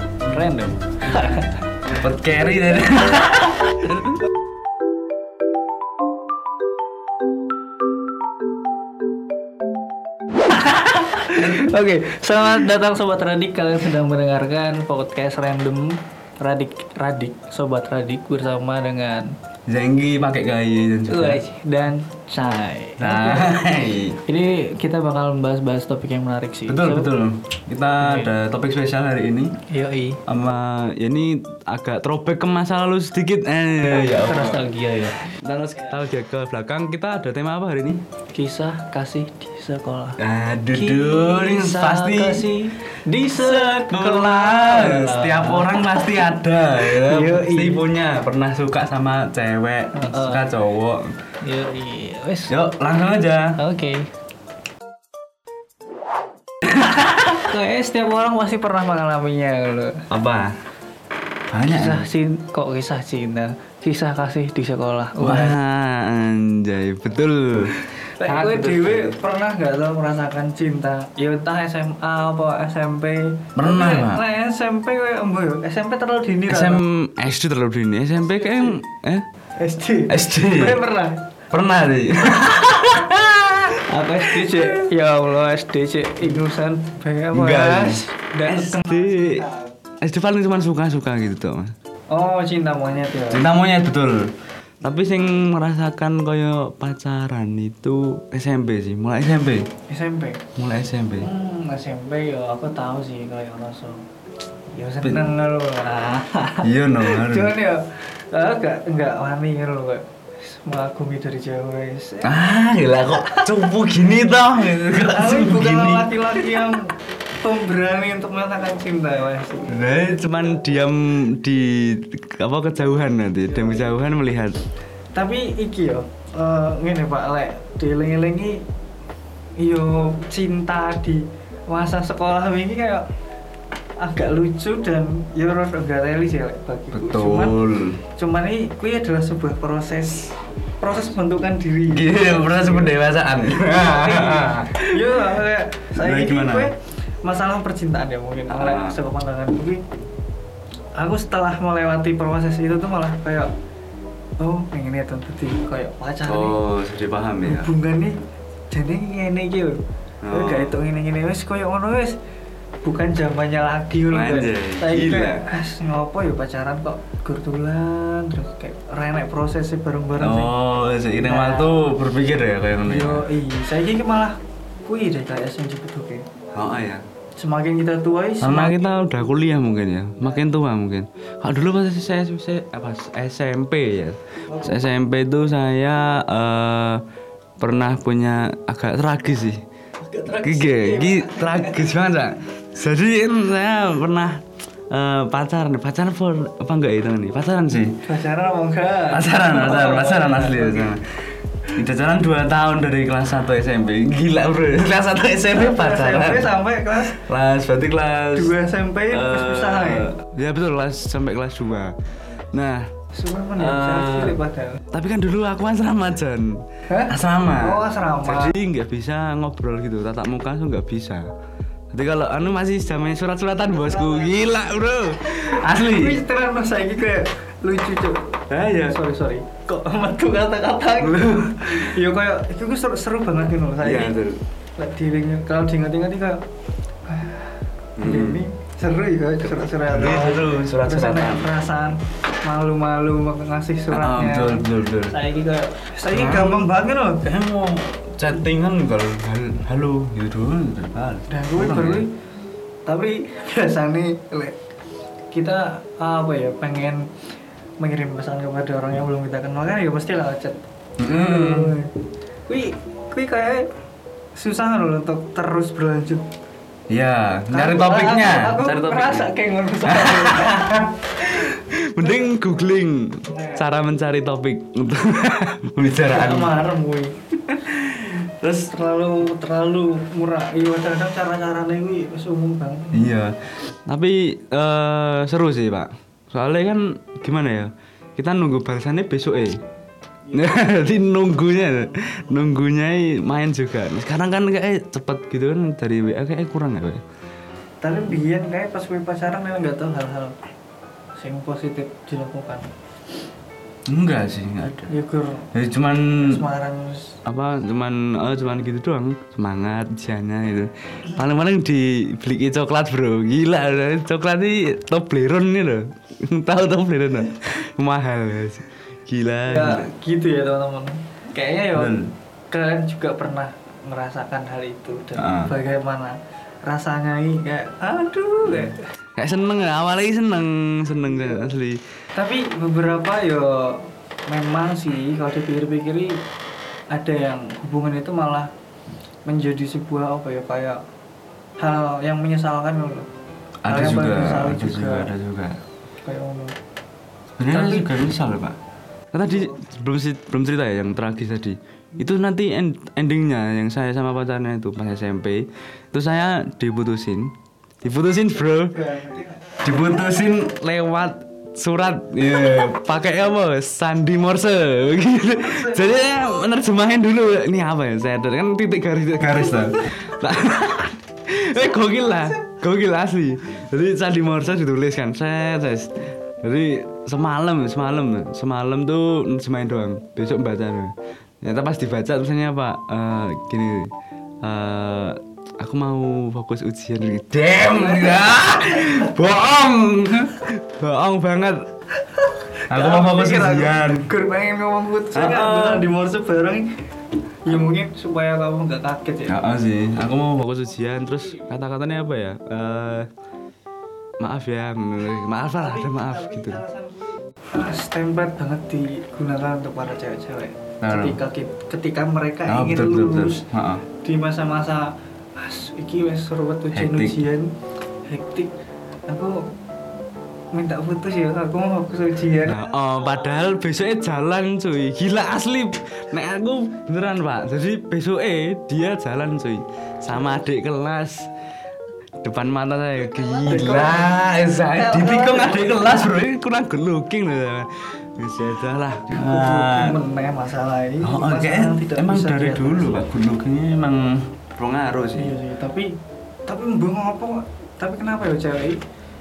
Random. Dapat carry dari Oke, selamat datang sobat Radik. Kalian sedang mendengarkan podcast Random Radik Radik Sobat Radik bersama dengan Zenggi pakai gaya dan juga. Uwais dan Chai. Nah, Ini kita bakal membahas-bahas topik yang menarik sih. So, betul betul. Kita ada topik spesial hari ini Yoi. sama ya ini agak throwback ke masa lalu sedikit. Eh, ya Allah. Nostalgia ya. Kita harus tahu dia ke belakang. Kita ada tema apa hari ini? Kisah kasih di sekolah. Aduh, Dul, ini Kisah pasti kasih di kelas. sekolah. Setiap orang pasti ada ya. Yoi. Pasti punya pernah suka sama cewek, suka cowok. Yoi. Wes. Yuk, langsung aja. Oke. Kayaknya setiap orang pasti pernah mengalaminya lo. Apa? Banyak. Kisah cinta, kok kisah cinta, kisah kasih di sekolah. Wah, anjay, betul. Sangat Gue betul. dewe pernah nggak lo merasakan cinta? Ya entah SMA apa SMP. Pernah, Tapi, Pak. Nah, SMP gue embo, SMP terlalu dini lah. SM SD terlalu dini, SMP kayak eh SD. SD. Gue pernah. Pernah sih. Aku SD cek. Ya Allah SD cek ingusan pengen apa? Enggak, ya? Mas. Dan SD. SD paling cuma suka-suka gitu tuh, Mas. Oh cinta monyet ya. Cinta monyet betul. Tapi sing merasakan koyo pacaran itu SMP sih, mulai SMP. SMP. Mulai SMP. Hmm, SMP ya aku tahu sih kalau yang langsung. Ya seneng lo lah. Iya no. Cuman ya aku gak enggak wani gitu loh kok. Mengagumi dari jauh guys. Eh, Ah, gila kok cupu gini toh. Kok Aku cupu bukan gini. laki-laki yang pemberani untuk mengatakan cinta ya, mas. Nah, cuman diam di apa kejauhan nanti, diam kejauhan melihat. Tapi iki yo, eh ngene Pak Lek, dieling-elingi yo cinta di masa sekolah ini kayak agak lucu dan ya rada enggak realistis ya Lek, bagiku. Cuman cuman ini kui adalah sebuah proses proses pembentukan diri Gini, Iya, proses pendewasaan. yo Iya, kayak saya Nah, ini gimana? kue masalah percintaan ya mungkin Ah. oleh sebuah pandangan gue aku setelah melewati proses itu tuh malah kayak oh pengen ya tentu di kayak pacar Oh, sudah paham nih ya. hubungan nih jadi ngene iki lho oh. Oh. gak itu ngene ngene wis koyo ngono wis bukan zamannya lagi lho Anjay, Saiki gila. kayak, as ngopo ya pacaran kok gertulan terus kayak renek prosesnya bareng-bareng sih. Oh, seiring waktu berpikir ya kayak ngono. ya? Yo, iya. Saya ini malah kui deh kayak SMJ oke. Oh, ya. Semakin kita tua, is- Karena kita udah kuliah mungkin ya, makin tua mungkin. Kalau dulu pas saya, saya- apa, SMP ya, Pas SMP itu saya eh, pernah punya agak tragis ya? sih. Gigi, gigi tragis banget Cak. Jadi saya pernah eh, pacaran, pacaran for apa enggak ya itu nih? Pacaran sih. pacaran apa enggak? Pacaran, pacaran, pacaran asli pacaran. Kita jalan 2 tahun dari kelas 1 SMP. Gila, Bro. Kelas 1 SMP SMP pacaran. sampai kelas Kelas berarti kelas 2 SMP terus pisah ya. ya betul kelas sampai kelas 2 nah Semua pun ya, saya Eh. cilik padahal. tapi kan dulu aku asrama Jan Hah? asrama Oh, asrama. jadi nggak bisa ngobrol gitu tatap muka tuh nggak bisa jadi kalau anu masih zamannya surat-suratan bosku gila bro Tapi asli terang mas saya ini kayak lucu cok. Ah, iya. Sorry sorry. Kok metu kata-kata? Yo kayak itu gue seru, seru banget gitu loh saya. Iya, ini. betul. Lek diingat- kalau diingat-ingat ini kayak ah, ini seru ya surat-surat. Hmm. Iya, seru, surat-suratan. Terus ada perasaan malu-malu mau ngasih Ah, suratnya. betul betul betul Saya ini kayak saya ini gampang banget gitu loh. kayaknya mau chattingan kalau hal- halo gitu doang gitu. Ah, Dan gue kurang baru ya. tapi biasanya lek, kita apa ya pengen mengirim pesan kepada orang yang belum kita kenal kan ya pasti lah chat. Mm-mm. Hmm. Kui kui kayak susah loh untuk terus berlanjut. Iya, cari Aku- topiknya, Aku, aku cari topiknya. merasa kayak ngono soalnya. Mending googling cara mencari topik untuk pembicaraan. Marem gue. Terus Terlalu terlalu murah. Iya, kadang cara-cara ini wis umum banget. iya. Tapi eh, seru sih, Pak. Soalnya kan gimana ya? Kita nunggu balasannya besok eh. Jadi nunggunya nunggunya main juga. Sekarang kan kayak cepet gitu kan dari WA kayak kurang ya, Pak. tapi biyen kayak pas gue pacaran memang nggak tahu hal-hal yang positif dilakukan Enggak sih, enggak ada. ya gur Ya, cuman Semarang wis. apa cuman eh, cuman gitu doang semangat jana gitu paling-paling dibeli coklat bro gila udah. coklat ini Toblerone nih loh tahu Toblerone nggak? mahal guys. gila ya Iya. gitu ya teman-teman kayaknya ya Betul. kalian juga pernah merasakan hal itu dan Ah. bagaimana rasanya ini kayak aduh Hmm. kayak. kayak seneng ya, awalnya seneng seneng kan, asli tapi beberapa ya memang sih kalau dipikir-pikir ada yang hubungan itu malah menjadi sebuah apa ya kayak hal yang menyesalkan loh Hal yang paling disesali juga kayak ngono. sebenarnya juga menyesal pak Nah, tadi belum si- belum cerita ya yang tragis tadi itu nanti end- endingnya yang saya sama pacarnya itu pas SMP itu saya diputusin diputusin bro diputusin lewat surat ya pakai apa sandi morse begitu jadi saya menerjemahin dulu ini apa ya saya ada- kan titik garis titik garis tuh Nah, eh gokil lah gokil asli jadi sandi morse ditulis kan set set. jadi semalam semalam semalam tuh nerjemahin doang besok baca ternyata pas dibaca tulisannya apa Eh, gini eh, aku mau fokus ujian damn ya bohong bohong banget aku mau fokus Pikir aku, ujian Gur pengen ngomong putus saya nggak Ah. bilang di morse bareng ya mungkin supaya kamu nggak kaget ya Heeh sih aku mau fokus ujian terus kata-katanya apa ya Eh, maaf ya maaf lah ada maaf gitu stempel banget digunakan untuk para cewek-cewek Nah, ketika ki- ketika mereka Ah, ingin betul, betul, betul. lulus Ah, ah. di masa-masa as iki wes seruat ujian Hektik. ujian hektik aku minta putus ya aku mau fokus ujian Nah, oh, padahal besoknya jalan cuy gila asli nek aku beneran pak jadi besoknya dia jalan cuy sama adik kelas depan mata saya gila saya ditikung adik kelas bro ini kurang good looking loh sudah lah Ah, oh, mengenai masalah ini masalah yang tidak bisa diatasi. pak good lookingnya emang pengaruh Iya sih, tapi tapi mbung apa kok? Tapi kenapa ya cewek? ini?